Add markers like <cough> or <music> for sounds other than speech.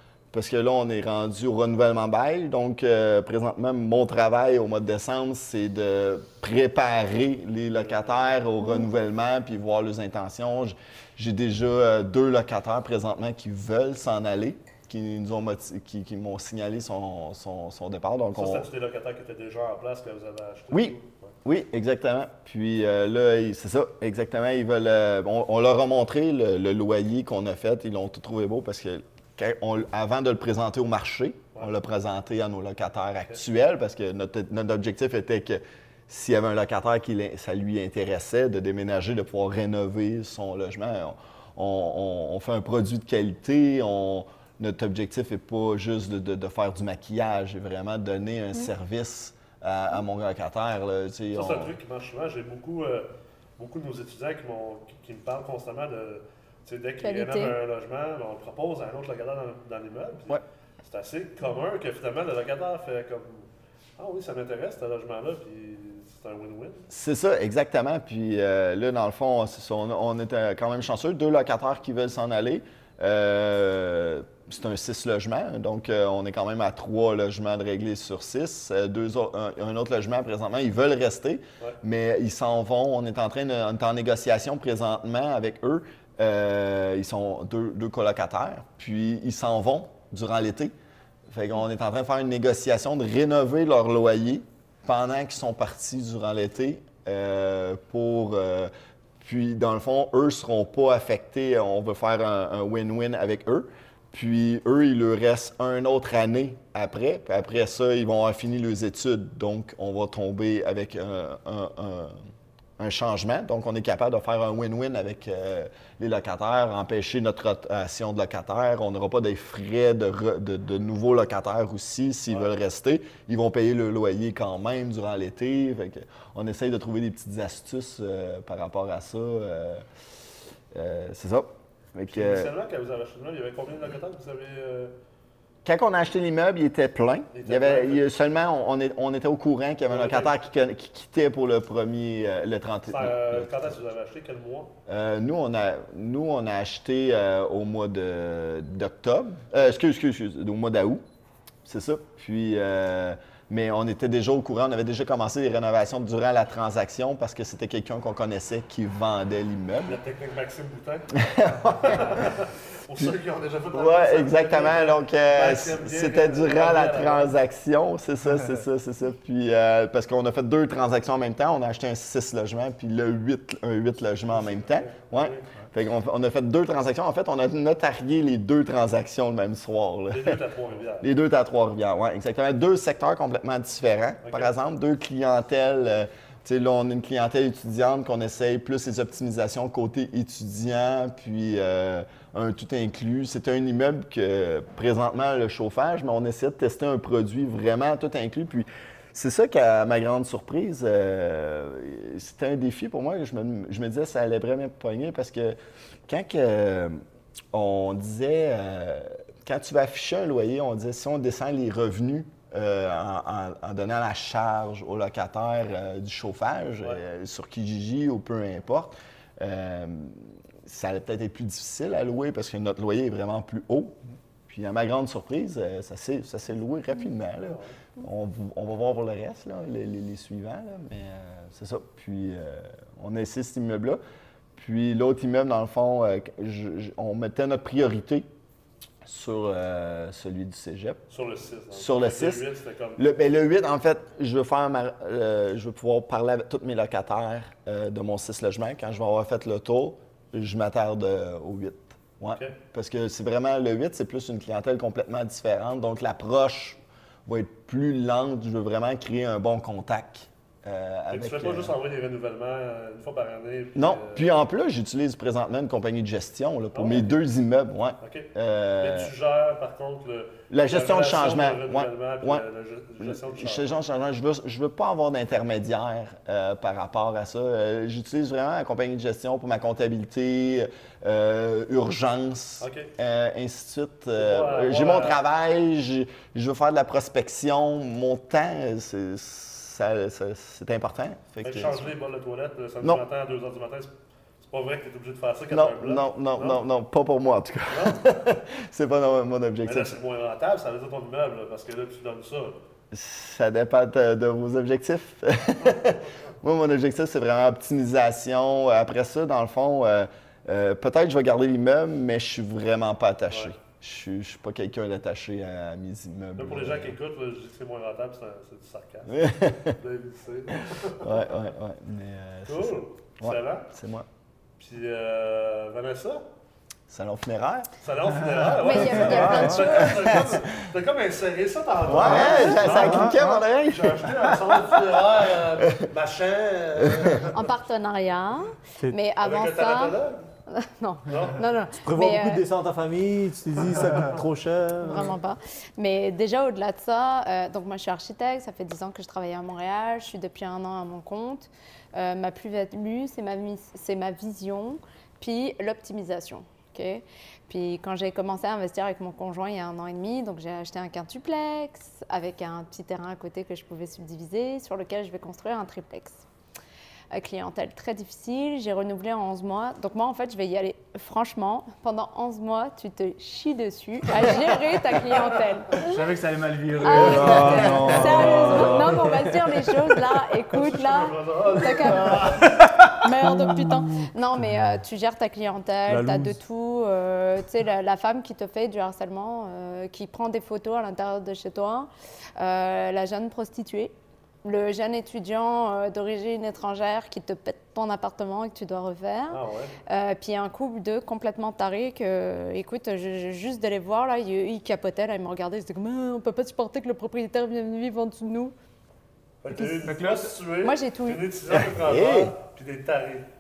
parce que là, on est rendu au renouvellement bail. Donc, euh, présentement, mon travail au mois de décembre, c'est de préparer les locataires au renouvellement puis voir leurs intentions. J'ai déjà euh, deux locataires présentement qui veulent s'en aller, qui nous ont qui, qui m'ont signalé son, son- son départ. Donc, Ça, on- des locataires qui étaient déjà en place que vous avez acheté? Oui. Oui, exactement. Puis euh, là, c'est ça, exactement. Ils veulent. on, on leur a montré le, le loyer qu'on a fait. Ils l'ont tout trouvé beau parce que on- avant de le présenter au marché, on l'a présenté à nos locataires actuels parce que notre, notre objectif était que s'il y avait un locataire qui ça lui intéressait de déménager, de pouvoir rénover son logement, on, on- on fait un produit de qualité. On, notre objectif n'est pas juste de, de- de faire du maquillage, c'est vraiment de donner un service à, à mon locataire. là, Ça, on- c'est un truc qui marche souvent. J'ai beaucoup, euh, beaucoup de nos étudiants qui, m'ont- qui, qui me parlent constamment de. Tu sais, Dès qu'ils Qualité. rénovent un logement, ben, on le propose à un autre locataire dans, dans l'immeuble. Ouais. C'est assez commun que finalement le locataire fait comme Ah oui, ça m'intéresse ce logement-là, puis c'est un win-win. C'est ça, exactement. Puis euh, là, dans le fond, ça, on, on était quand même chanceux. Deux locataires qui veulent s'en aller. Euh, c'est un six logements, donc euh, on est quand même à trois logements de réglés sur six. Euh, deux un, un autre logement présentement, ils veulent rester, Ouais. mais ils s'en vont. On est en train de, on est en négociation présentement avec eux. Euh, ils sont deux, colocataires, puis ils s'en vont durant l'été. Fait qu'on est en train de faire une négociation de rénover leur loyer pendant qu'ils sont partis durant l'été euh, euh, puis, dans le fond, eux ne seront pas affectés. On veut faire un win-win avec eux. Puis, eux, il leur reste une autre année après. Puis après ça, ils vont avoir fini leurs études. Donc, on va tomber avec un- un changement. Donc, on est capable de faire un win-win avec euh, les locataires, empêcher notre rotation de locataires. On n'aura pas des frais de, re- de- de nouveaux locataires aussi s'ils Ouais. veulent rester. Ils vont payer le loyer quand même durant l'été. On essaye de trouver des petites astuces euh, par rapport à ça. Euh, c'est ça. Fait que, Puis, initialement, quand vous avez acheté il y avait combien de locataires que vous avez. Quand on a acheté l'immeuble, il était plein. Il était Il y avait, plein. il seulement, on, on est- on était au courant qu'il y avait un locataire qui, qui quittait pour le premier, euh, le 30. ça, euh, le- quand est-ce que vous avez acheté Quel mois? Euh, nous, on a, nous, on a acheté euh, au mois de- d'octobre. Euh, excuse, excuse, excuse, au mois d'août. C'est ça. Puis, mais on était déjà au courant. On avait déjà commencé les rénovations durant la transaction parce que c'était quelqu'un qu'on connaissait qui vendait l'immeuble. La technique Maxime Boutin. <laughs> Pour ceux qui ont déjà fait la Oui, exactement. Donc, euh, bien c'était que- durant la transaction. C'est ça, c'est <laughs> ça, c'est ça. Puis, euh, parce qu'on a fait deux transactions en même temps. On a acheté un 6 logements, puis le 8, un 8 logements en même temps. Ouais. Fait qu'on on a fait deux transactions. En fait, on a notarié les deux transactions le même soir. là. Les deux à Trois-Rivières. <laughs> Les deux à Trois-Rivières, oui, exactement. Deux secteurs complètement différents, par exemple. Deux clientèles. Là, on a une clientèle étudiante qu'on essaye plus les optimisations côté étudiant, puis euh, un tout inclus. C'est un immeuble que, présentement, le chauffage, mais on essaie de tester un produit vraiment tout inclus. Puis c'est ça qu'à ma grande surprise, euh, c'était un défi pour moi. Je me, je me disais ça allait vraiment pogner parce que quand on disait, euh, quand tu vas afficher un loyer, on disait si on descend les revenus euh, en, en- en donnant la charge au locataire euh, du chauffage Ouais. euh, sur Kijiji ou peu importe, ça allait peut-être être plus difficile à louer parce que notre loyer est vraiment plus haut. Puis à ma grande surprise, ça s'est loué rapidement. là. On, va voir pour le reste, là, les, les- les suivants, là, mais c'est ça. Puis on a essayé cet immeuble-là. Puis l'autre immeuble, dans le fond, je- je- on mettait notre priorité sur euh, celui du cégep. Sur le 6. Sur le 6. Le 8, c'était comme. Le, ben, le 8, en fait, je veux, faire ma- euh, je veux pouvoir parler avec tous mes locataires euh, de mon 6 logements. Quand je vais avoir fait le tour, je m'attarde au 8. Ouais. Parce que c'est vraiment le 8, c'est plus une clientèle complètement différente. Donc l'approche va être plus lente. Je veux vraiment créer un bon contact. Euh, avec, tu fais pas euh, juste envoyer des renouvellements euh, une fois par année. puis, Non, euh, puis en plus, j'utilise présentement une compagnie de gestion là, pour Ah mes deux immeubles. Ouais. OK. Euh, Mais tu gères, par contre, le, la gestion de changement. ouais, ouais. la- la ge- gestion de changement. Je veux, je veux pas avoir d'intermédiaire euh, par rapport à ça. J'utilise vraiment la compagnie de gestion pour ma comptabilité, urgence, OK. euh, ainsi de suite. J'ai mon travail, je veux faire de la prospection. Mon temps, c'est ça- ça- c'est important. Fait que que- changer les bols de toilette le samedi Non. matin à 2 h du matin, c'est pas vrai que tu es obligé de faire ça quand Non, un blog. non, non, non, non, pas pour moi en tout cas. <laughs> c'est pas non, mon Mais là, objectif. c'est moins rentable, ça veut dire ton immeuble, parce que là, tu donnes ça. Ça dépend de, de vos objectifs. <laughs> Moi, mon objectif, c'est vraiment optimisation. Après ça, dans le fond, euh, euh, peut-être je vais garder l'immeuble, mais je suis vraiment pas attaché. Ouais. Je suis, je suis pas quelqu'un d'attaché à, mes immeubles. Là, pour les gens qui écoutent, là, je dis que c'est moins rentable, c'est c'est du sarcasme. <laughs> Vous c'est- ouais. Mais euh, c'est ça. Cool. Excellent. C'est moi. Puis euh, Vanessa, Salon funéraire? salon funéraire. Mais il y a- il y a plein de T'as comme- T'as comme inséré ça tantôt. Ouais, ça, ça Ah, cliquait, mon oreille. J'ai acheté un salon funéraire, euh, machin, euh, En partenariat. C'est- Mais avant le ça. <laughs> Non, Non? non, non. Tu prévois Mais, beaucoup euh, de descentes en famille, tu t'es dit ça coûte trop cher. Vraiment pas. Mais déjà, au-delà de ça, euh, donc moi, je suis architecte. Ça fait 10 ans que je travaille à Montréal. Je suis depuis un an à mon compte. Euh, ma plus-value, c'est ma, c'est ma vision, puis l'optimisation. ok? Puis quand j'ai commencé à investir avec mon conjoint il y a un an et demi, donc j'ai acheté un quintuplex avec un petit terrain à côté que je pouvais subdiviser, sur lequel je vais construire un triplex. Euh, clientèle très difficile, j'ai renouvelé en 11 mois. Donc moi, en fait, je vais y aller. Franchement, pendant 11 mois, tu te chies dessus à gérer ta clientèle. <laughs> Je savais que ça allait mal virer. Ah, Sérieusement. Non, mais on va se dire les choses là. Écoute, là. Merde, putain. Non, mais euh, tu gères ta clientèle, t'as de loose. tout. euh, tu sais, la, la femme qui te fait du harcèlement, euh, qui prend des photos à l'intérieur de chez toi, euh, la jeune prostituée, le jeune étudiant euh, d'origine étrangère qui te pète ton appartement et que tu dois refaire. Ah ouais. Euh, puis un couple de complètement tarés que, écoute, je, je- juste de les voir, là, ils, ils capotaient, là, ils me regardaient, ils étaient comme, Ah, on peut pas supporter que le propriétaire vienne vivre en dessous de nous. Fait que t'es une Fait que là, Moi, j'ai tout eu. puis des tarés.